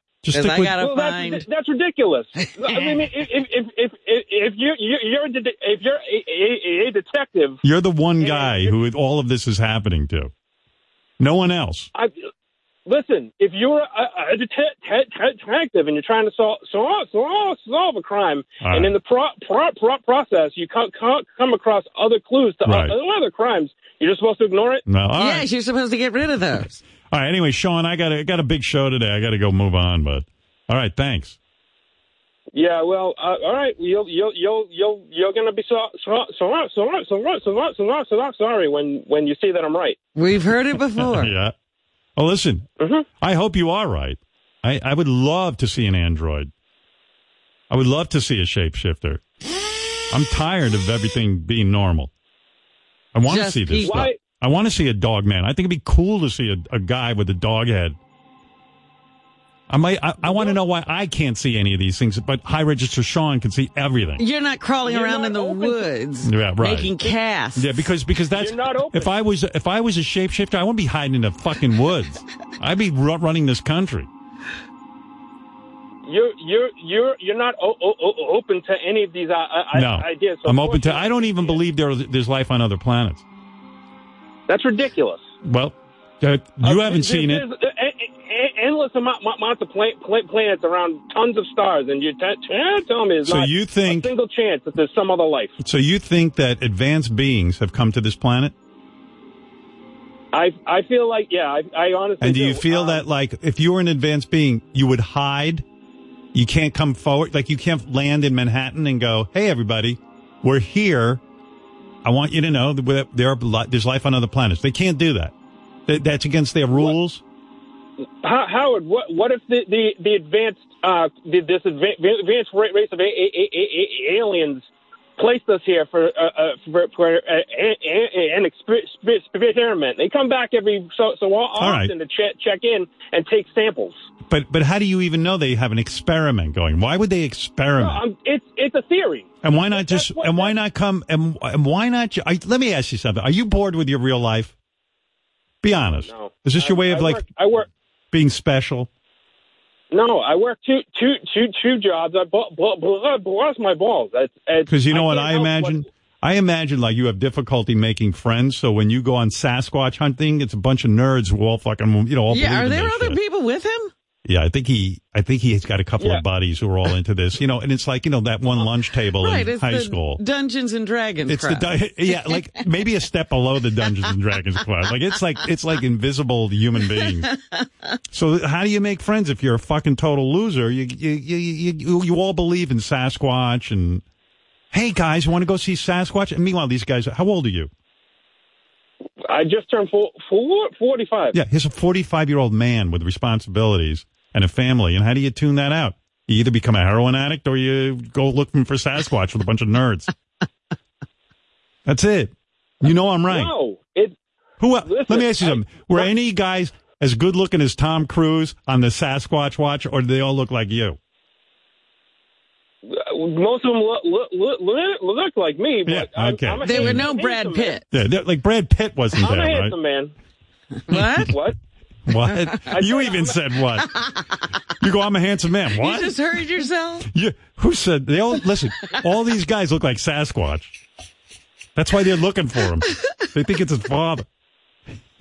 Just 'Cause stick I with- gotta Well, that's- find. that's, ridiculous. I mean, if if if if, if, if you you- you're a det- if you're a, a, a detective, You're the one guy who all of this is happening to. No one else. I listen. If you're a, a det- det- detective and you're trying to solve solve solve, solve a crime, All and right. in the pro, pro, pro process you come, come come across other clues to o- Right. other crimes, you're just supposed to ignore it. No. All right. yes, you're supposed to get rid of those. All right. Anyway, Sean, I got a, got a big show today. I got to go move on, but All right, thanks. Yeah, well, uh, all right. You'll you'll you'll you'll you're gonna be so so so so so so so so so so sorry when when you see that I'm right. We've heard it before. yeah. Oh, listen. I hope you are right. I, I would love to see an android. I would love to see a shapeshifter. I'm tired of everything being normal. I want to Just see this people. stuff. Why- I want to see a dog man. I think it'd be cool to see a, a guy with a dog head. I might. I, I want to know why I can't see any of these things, but high register Sean can see everything. You're not crawling around in the woods Yeah, right. making casts. Yeah, because because that's if I was if I was a shapeshifter, I wouldn't be hiding in the fucking woods. I'd be ru- running this country. You're you're you're you're not o- o- o- open to any of these uh, I- no, ideas. So I'm open to. I don't even believe there there's life on other planets. That's ridiculous. Well, uh, you haven't seen it. There's a- a- a- endless amount, mo- amounts of pla- pla- planets around tons of stars, and you're t- t- telling me there's So not you think- a single chance that there's some other life. So you think that advanced beings have come to this planet? I I feel like yeah, I, I honestly And do you feel Um, that like if you were an advanced being, you would hide? You can't come forward, like you can't land in Manhattan and go, "Hey, everybody, we're here. I want you to know that there are li- there's life on other planets." They can't do that. That- That's against their rules. Ho- Howard, what what if the the, the advanced uh the, this adva- advanced ra- race of a- a- a- a- a- aliens placed us here for uh, uh for, for uh, an, an exper- spe- experiment? They come back every so so often right. to check check in and take samples. But but how do you even know they have an experiment going? Why would they experiment? Um, it's it's a theory. And why not just? And why not come? And, and why not? ju- I, let me ask you something. Are you bored with your real life? Be honest. No. Is this your I- way of I like work- I work. being special? No, I work two two two two jobs. I bo- bo- bo- bless my balls. It's- it's- Because you know what can't I help imagine. I imagine like you have difficulty making friends. So when you go on Sasquatch hunting, it's a bunch of nerds who all fucking you know. All Yeah, believe are in there this other shit. people with him? Yeah, I think he. I think he's got a couple Yeah. of buddies who are all into this. You know, and it's like you know that one lunch table right, in it's high the school. Dungeons and Dragons. It's the crowd. di- yeah, like maybe a step below the Dungeons and Dragons club. Like it's like it's like invisible human beings. So how do you make friends if you're a fucking total loser? You you you you, you, you all believe in Sasquatch and hey guys, you want to go see Sasquatch? And meanwhile, these guys, how old are you? what- I just turned four, four, 45. Yeah, he's a 45 year old man with responsibilities and a family. And how do you tune that out? You either become a heroin addict or you go looking for Sasquatch with a bunch of nerds. That's it. You know I'm right. No, it. Who? el- let me ask you something. Were any guys as good looking as Tom Cruise on the Sasquatch watch, or do they all look like you? Most of them look, look, look, look like me. But I'm, okay. I'm a There were handsome- no Brad handsome man. Pitt. Yeah, they're- like Brad Pitt wasn't I'm there, a right? handsome man. What? what? What? You even said what? You go, I'm a handsome man. What? You just heard yourself? Yeah, who said they all listen? All these guys look like Sasquatch. That's why they're looking for him. They think it's his father.